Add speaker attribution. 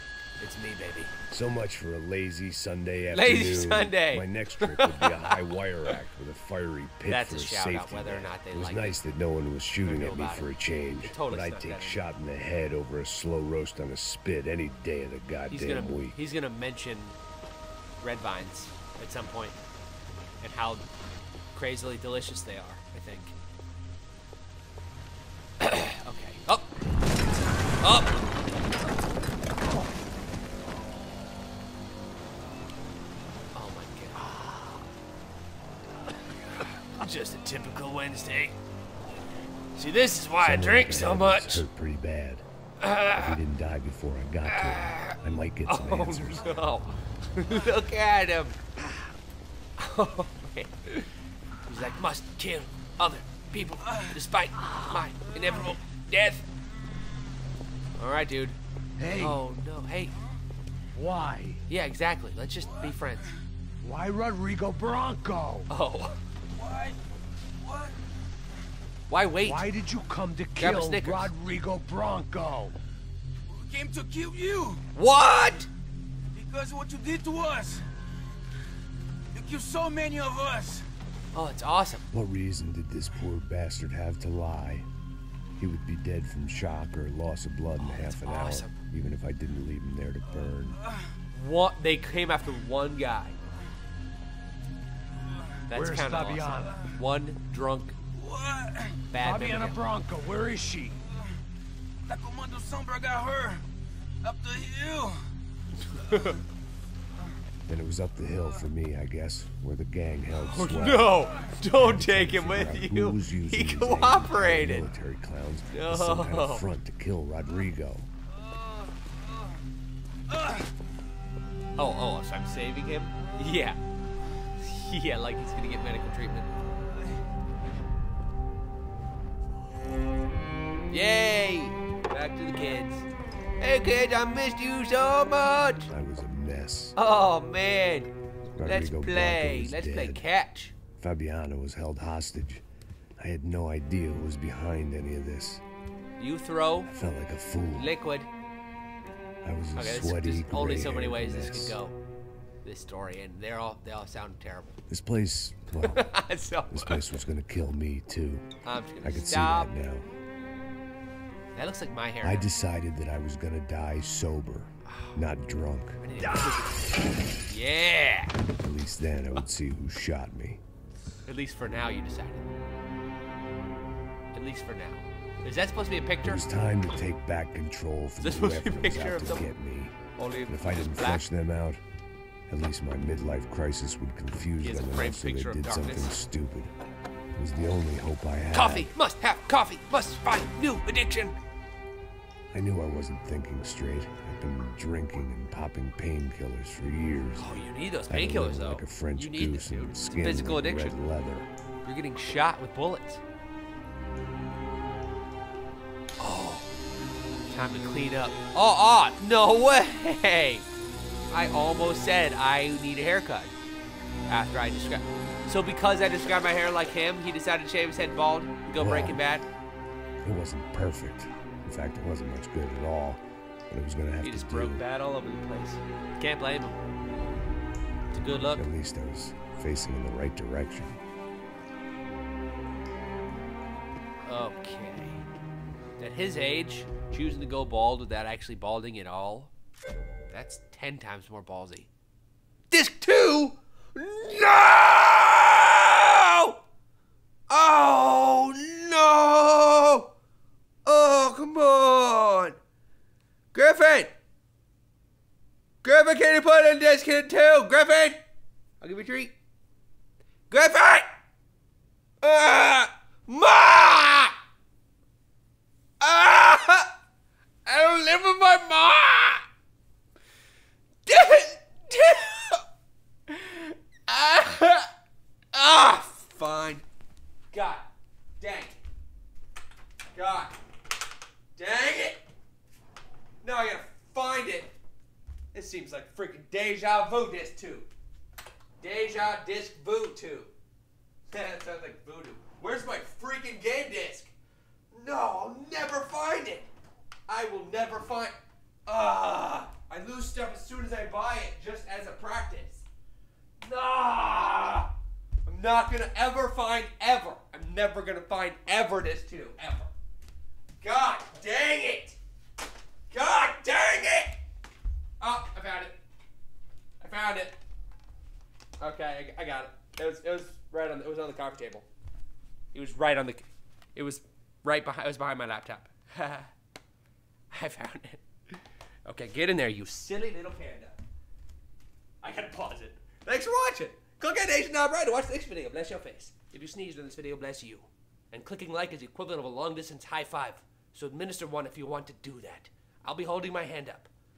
Speaker 1: It's me, baby.
Speaker 2: So much for a lazy Sunday afternoon.
Speaker 1: Lazy Sunday.
Speaker 2: My next trick would be a high wire act a fiery pit
Speaker 1: That's
Speaker 2: for
Speaker 1: a
Speaker 2: safety
Speaker 1: out, whether or
Speaker 2: net.
Speaker 1: not they
Speaker 2: It was nice that no one was shooting at me for
Speaker 1: it.
Speaker 2: a change.
Speaker 1: Totally
Speaker 2: but I'd take shot in the head over a slow roast on a spit any day of the
Speaker 1: He's
Speaker 2: goddamn
Speaker 1: gonna
Speaker 2: week.
Speaker 1: he's gonna mention red vines at some point and how crazily delicious they are. I think. okay. Up. Up. Just a typical Wednesday. See, this is why I drink so
Speaker 2: head was
Speaker 1: much.
Speaker 2: Hurt pretty bad. if he didn't die before I got to him, I might get some
Speaker 1: Oh
Speaker 2: answers.
Speaker 1: no! Look at him. Oh man. He's like must kill other people despite my inevitable death. All right, dude.
Speaker 3: Hey,
Speaker 1: Oh no. Hey.
Speaker 3: why?
Speaker 1: Yeah, exactly. Let's just be friends.
Speaker 3: Why Rodrigo Branco?
Speaker 1: Oh.
Speaker 4: Why? What?
Speaker 1: Why wait?
Speaker 3: Why did you come to
Speaker 1: Grab
Speaker 3: kill
Speaker 1: Snickers.
Speaker 3: Rodrigo Branco?
Speaker 4: We came to kill you
Speaker 1: What?
Speaker 4: because what you did to us. You killed so many of us.
Speaker 1: Oh, it's awesome.
Speaker 2: What reason did this poor bastard have to lie? He would be dead from shock or loss of blood in oh, half an
Speaker 1: awesome.
Speaker 2: hour, even if I didn't leave him there to burn.
Speaker 1: What? They came after one guy. That's
Speaker 3: Where's
Speaker 1: kind of
Speaker 3: Fabiana?
Speaker 1: awesome. One drunk
Speaker 4: What?
Speaker 1: bad
Speaker 3: Fabiana
Speaker 1: man.
Speaker 3: Branco, where is she?
Speaker 4: La Comando Sombra got her. Up the hill.
Speaker 2: Then it was up the hill for me, I guess, where the gang held oh, swell.
Speaker 1: Oh, No, don't take him with you. He cooperated.
Speaker 2: Military clowns as some kind
Speaker 1: No.
Speaker 2: of front to kill Rodrigo.
Speaker 1: Oh, oh, so I'm saving him? Yeah. Yeah, like he's gonna get medical treatment. Yay! Back to the kids. Hey kids, I missed you so much!
Speaker 2: I was a mess.
Speaker 1: Oh man! Let's play. Let's play catch.
Speaker 2: Fabiana was held hostage. I had no idea who was behind any of this.
Speaker 1: You throw
Speaker 2: I felt like a fool.
Speaker 1: liquid.
Speaker 2: I was a
Speaker 1: Okay, there's,
Speaker 2: sweaty,
Speaker 1: there's only so many ways this could go. This story, and they're all they all sound terrible.
Speaker 2: This place, well,
Speaker 1: so
Speaker 2: this place was gonna kill me too.
Speaker 1: I'm just gonna
Speaker 2: I could
Speaker 1: stop.
Speaker 2: see that now.
Speaker 1: That looks like my hair.
Speaker 2: I
Speaker 1: now.
Speaker 2: decided that I was gonna die sober, not drunk.
Speaker 1: Yeah.
Speaker 2: At least then I would see who shot me.
Speaker 1: At least for now, you decided. At least for now. Is that supposed to be a
Speaker 2: It
Speaker 1: picture?
Speaker 2: was time to take back control from
Speaker 1: Is this supposed to be
Speaker 2: whoever
Speaker 1: a
Speaker 2: was
Speaker 1: picture
Speaker 2: out
Speaker 1: of
Speaker 2: to get me.
Speaker 1: Only
Speaker 2: And if I didn't
Speaker 1: black.
Speaker 2: flush them out, at least my midlife crisis would confuse
Speaker 1: He has a
Speaker 2: them enough so they did something stupid. It was the only hope I had.
Speaker 1: Coffee! Must have coffee! Must find new addiction!
Speaker 2: I knew I wasn't thinking straight. I've been drinking and popping painkillers for years.
Speaker 1: Oh, you need those
Speaker 2: I had a
Speaker 1: painkillers, though.
Speaker 2: Like a French
Speaker 1: you need
Speaker 2: goose
Speaker 1: them, dude.
Speaker 2: and skin
Speaker 1: physical
Speaker 2: like
Speaker 1: addiction.
Speaker 2: Red leather.
Speaker 1: You're getting shot with bullets. Oh. Time to clean up. Oh, oh, no way! I almost said I need a haircut after I described. So because I described my hair like him, he decided to shave his head bald and go
Speaker 2: Well,
Speaker 1: Breaking Bad.
Speaker 2: It wasn't perfect. In fact, it wasn't much good at all. But it was gonna have
Speaker 1: He
Speaker 2: to
Speaker 1: just
Speaker 2: do.
Speaker 1: broke bad all over the place. Can't blame him. It's a good look.
Speaker 2: At least I was facing in the right direction.
Speaker 1: Okay. At his age, choosing to go bald without actually balding at all, that's 10 times more ballsy. Disc 2? No! Oh, no! Oh, come on! Griffin! Griffin, can you put in disc 2? Griffin! I'll give you a treat. Griffin! Ah! Ma! Ah! I don't live with my mom! ah! ah! Fine. God. Dang. God. Dang it! Now I gotta find it. This seems like freaking deja vu disc 2. Deja disc vu 2. That sounds like voodoo. Where's my freaking game disc? No, I'll never find it. I will never find. Ah, I lose stuff as soon as I buy it, just as a practice. Nah, I'm not gonna ever find ever. Never gonna find ever this too, ever. God dang it! God dang it! Oh, I found it. I found it. Okay, I, I got it. It was it was right on it was on the coffee table. It was right on the it was right behind it was behind my laptop. I found it. Okay, get in there, you silly little panda. I gotta pause it. Thanks for watching. Click on Nation Not Right to watch the next video. Bless your face. If you sneeze in this video, bless you. And clicking like is equivalent of a long distance high five. So administer one if you want to do that. I'll be holding my hand up.